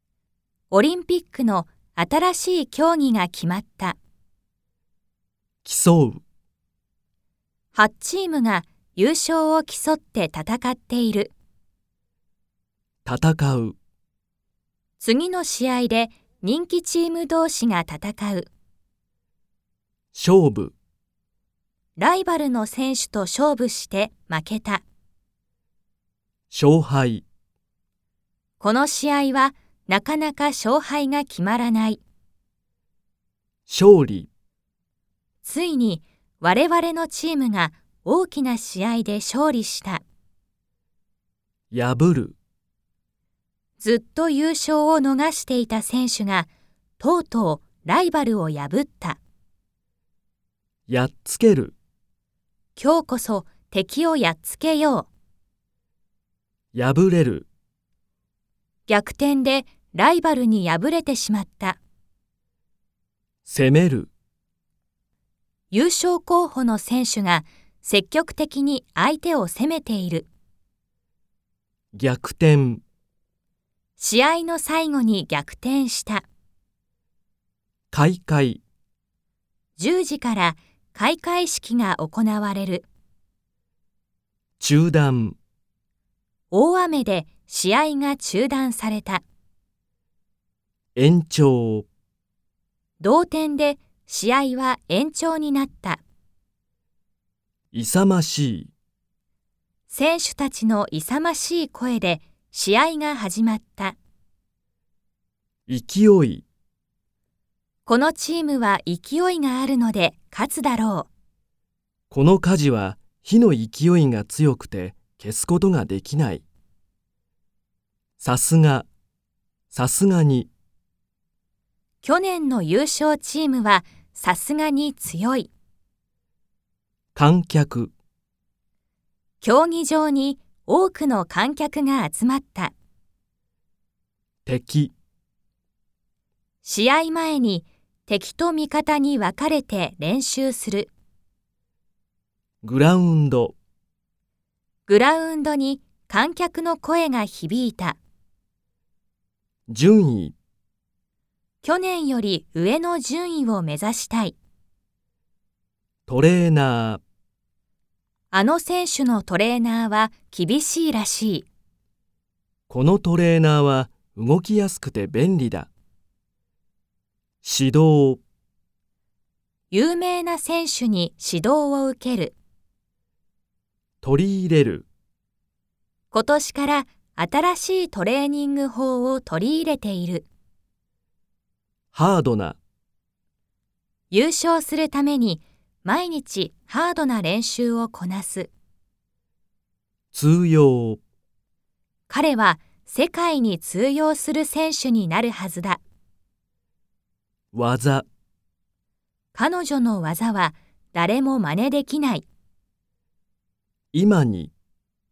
オリンピックの新しい競技が決まった。競う、 8チームが優勝を競って戦っている。戦う、次の試合で人気チーム同士が戦う。勝負、ライバルの選手と勝負して負けた。勝敗、この試合はなかなか勝敗が決まらない。勝利、ついに我々のチームが大きな試合で勝利した。破る、ずっと優勝を逃していた選手がとうとうライバルを破った。やっつける、今日こそ敵をやっつけよう。破れる、逆転でライバルに敗れてしまった。攻める、優勝候補の選手が積極的に相手を攻めている。逆転、試合の最後に逆転した。開会、 10時から開会式が行われる。中断、大雨で試合が中断された。延長、同点で試合は延長になった。勇ましい、選手たちの勇ましい声で試合が始まった。勢い、このチームは勢いがあるので勝つだろう。この火事は火の勢いが強くて消すことができない。さすが、さすがに、去年の優勝チームはさすがに強い。観客、競技場に多くの観客が集まった。敵、試合前に敵と味方に分かれて練習する。グラウンド、グラウンドに観客の声が響いた。順位、去年より上の順位を目指したい。トレーナー、あの選手のトレーナーは厳しいらしい。このトレーナーは動きやすくて便利だ。指導、有名な選手に指導を受ける。取り入れる、今年から新しいトレーニング法を取り入れている。ハードな、優勝するために毎日ハードな練習をこなす。通用、彼は世界に通用する選手になるはずだ。技、彼女の技は誰も真似できない。今に、